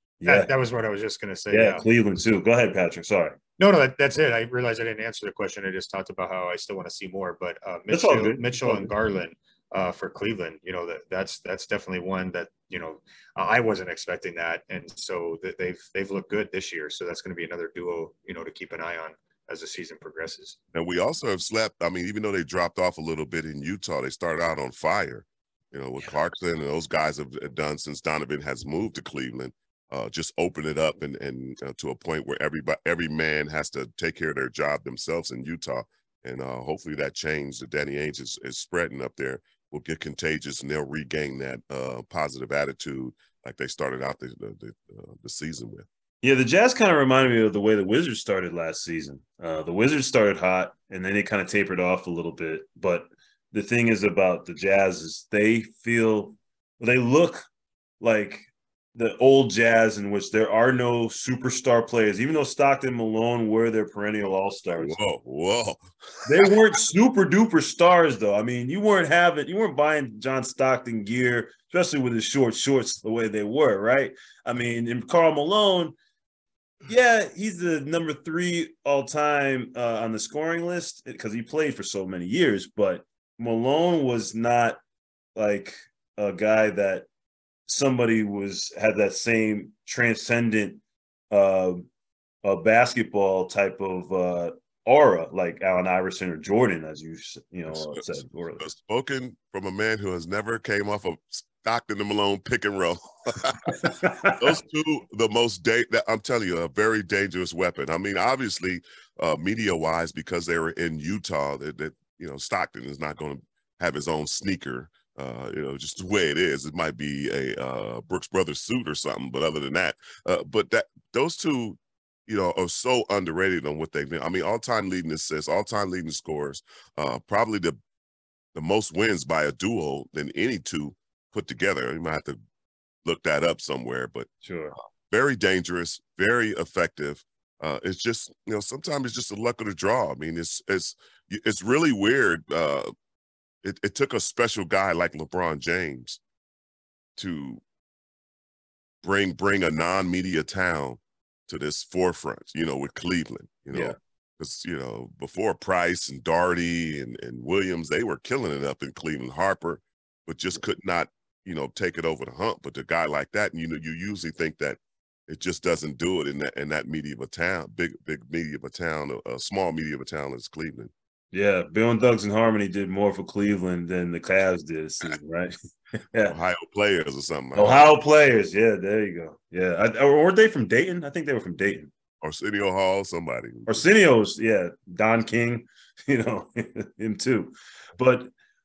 Yeah, that, that, was what I was just going to say. Yeah, yeah, Cleveland too. Go ahead, Patrick. Sorry. No, no, that, that's it. I realized I didn't answer the question. I just talked about how I still want to see more. But uh, Mitchell, Mitchell and Garland uh, for Cleveland, you know that that's that's definitely one that you know I wasn't expecting that, and so they've they've looked good this year. So that's going to be another duo, you know, to keep an eye on as the season progresses. And we also have slept. I mean, even though they dropped off a little bit in Utah, they started out on fire. You know, with yeah. Clarkson and those guys have done since Donovan has moved to Cleveland. Uh, just open it up and and uh, to a point where everybody every man has to take care of their job themselves in Utah. And uh, hopefully that change that Danny Ainge is, is spreading up there will get contagious and they'll regain that uh, positive attitude like they started out the the, the, uh, the season with. Yeah, the Jazz kind of reminded me of the way the Wizards started last season. Uh, the Wizards started hot and then they kind of tapered off a little bit. But the thing is about the Jazz is they feel they look like the old Jazz in which there are no superstar players, even though Stockton Malone were their perennial all stars. Whoa, whoa! they weren't super duper stars though. I mean, you weren't having, you weren't buying John Stockton gear, especially with his short shorts the way they were, right? I mean, and Karl Malone yeah, he's the number three all time uh, on the scoring list because he played for so many years. But Malone was not like a guy that somebody was had that same transcendent uh, uh basketball type of uh, aura like Allen Iverson or Jordan, as you you know said. Spoken from a man who has never came off of Stockton and Malone pick and roll. Those two, the most da- that I'm telling you, a very dangerous weapon. I mean, obviously, uh, media wise, because they were in Utah, that you know Stockton is not going to have his own sneaker. Uh, you know, just the way it is. It might be a uh, Brooks Brothers suit or something, but other than that, uh, but that those two, you know, are so underrated on what they've been. I mean, all time leading assists, all time leading scores, uh, probably the the most wins by a duo than any two put together. You might have to look that up somewhere, but sure. Uh, very dangerous, very effective. Uh, it's just you know sometimes it's just a luck of the draw. I mean, it's it's it's really weird. Uh, it, it took a special guy like LeBron James to bring bring a non-media town to this forefront, you know, with Cleveland, you know. Because, yeah. you know, before Price and Daugherty and, and Williams, they were killing it up in Cleveland. Harper, but just could not, you know, take it over the hump. But a guy like that, and you know, you usually think that it just doesn't do it in that in that media of a town, big big media of a town, a, a small media of a town as Cleveland. Yeah, Bill and Thugs and Harmony did more for Cleveland than the Cavs did, season, right? yeah, Ohio players or something. Like Ohio that. players, yeah, there you go. Yeah, I, or were they from Dayton? I think they were from Dayton. Arsenio Hall, somebody. Arsenio's, yeah, Don King, you know, him too. But